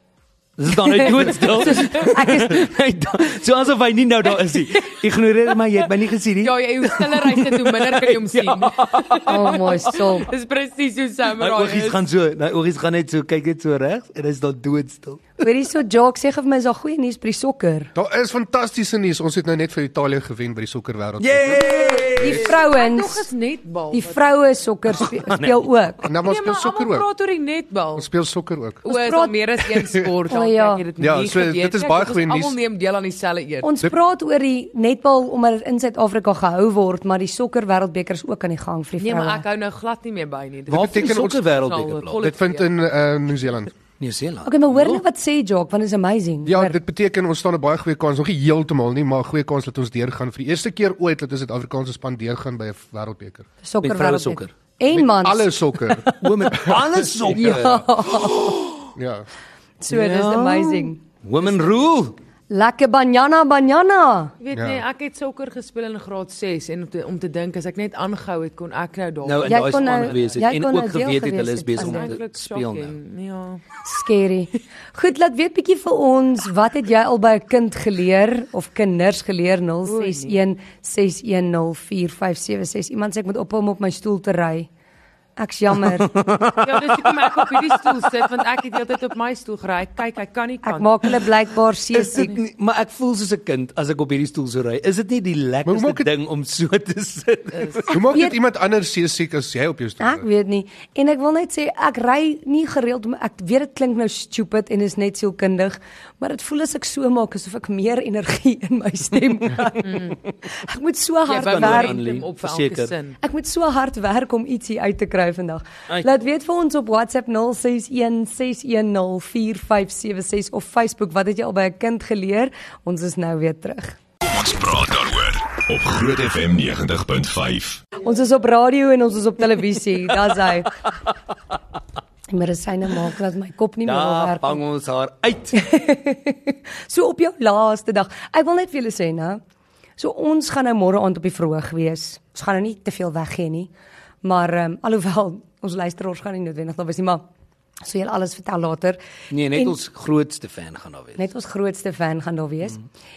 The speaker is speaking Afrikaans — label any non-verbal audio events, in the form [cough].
Dis dan hy dood stil. [laughs] Ek is [laughs] Hy da- so asof hy nie nou daar is nie. Ignoreer my, jy het my nie gesien nie. Ja, jy hoe stiller hy sit, hoe minder kan jy hom sien. oh my soul. Dis presies hoe My samurai oogies is. Nou, gaan so, my oogies gaan net so kyk net so regs en hy's dan doodstil. Hoorie so Jock sê gee vir my is daar goeie nuus by die sokker. Daar is fantastiese nuus. Ons het nou net vir Italië gewen by die sokkerwêreld. Yay! Die Nog vrouens, eens netbal. die vroue sokker [laughs] speel, Nee. speel ook. En nou maar ons speel sokker ook. Nee, praat oor die netbal. Ons speel sokker ook. O, is praat- al meer as een [laughs] sport. O, dan ja. kyk jy dit Ja, nie so, geweet dit is nie. baie Ek dink goeie ons nuus. Almal neem deel aan dieselfde een. Ons praat oor die netbal omdat dit in Suid-Afrika gehou word, maar die sokker wêreldbeker is ook aan die gang vir die Nee, maar ek vroue. hou nou glad nie meer by nie. Dit Waar beteken beteken ons ons- wêreldbeker plaas? Dit ja. vind in uh, Nieu-Seeland. Nieu-Seeland. Okay, maar hoor net wat sê Jock, want dit is amazing. Ja, Hoor. dit beteken ons staan 'n baie goeie kans, nog nie heeltemal nie, maar 'n goeie kans dat ons deurgaan vir die eerste keer ooit dat ons Suid-Afrikaanse span deurgaan by 'n wêreldbeker. sokker met vroue wêreldbeker. sokker. En Met mans. Alle sokker. Women alles [laughs] sokker. ja. So, dis Ja. amazing. Women rule. Lekker banana banana. Jy weet nie, ek het sokker gespeel in graad 6 en om te, om te dink as ek net aangehou het kon ek nou daar. Nou en Jy daai kon span nou- gewees jy het en kon nou ook deel geweet het gewees hulle is het besig van om Eintlik te speel nou. shocking, Ja. Scary. Goed, laat weet bietjie vir ons, wat het jy al by 'n kind geleer of kinders geleer? 0616104576. Iemand sê ek moet ophou om op my stoel te ry. Ek's jammer. Ja, dis hoekom ek op hierdie stoel sit want ek het die hele tyd op my stoel gery. Kyk, ek kan nie Ek kan. maak hulle blykbaar Is seker. dit nie, maar ek voel soos 'n kind as ek op hierdie stoel so ry. Is dit nie die lekkerste maak het- ding om so te [laughs] sit? Hoe maak weet- dit iemand anders seesiek as jy op jou Ek stoel? weet nie. En ek wil net sê ek ry nie gereeld maar ek weet dit klink nou stupid en is net sielkundig, maar dit voel as ek so maak asof ek meer energie in my stem kry. ek moet so jy hard bou werk, nou werk. momentum op vir verseker. elke sin. Ek moet so hard werk om ietsie uit te kry vandag. Uit. Laat weet vir ons op WhatsApp 0616104576 of Facebook wat het jy al by 'n kind geleer? Ons is nou weer terug. Ons praat daaroor op Groot FM 90.5. Ons is op radio en ons is op [laughs] televisie. Daar's hy. Die medisyne maak dat my kop nie meer wil Daar werk. vang nie. ons haar uit. So op jou laaste dag. Ek wil net vir julle sê, né? So ons gaan nou môre aand op die verhoog wees. Ons gaan nou nie te veel weggee nie. Maar ehm um, alhoewel [laughs] ons luisteraars gaan nie noodwendig daar wees nie, maar so julle alles vertel later. Nee, net En- Nee, ons grootste fan gaan daar wees. Net ons grootste fan gaan daar wees. Mm.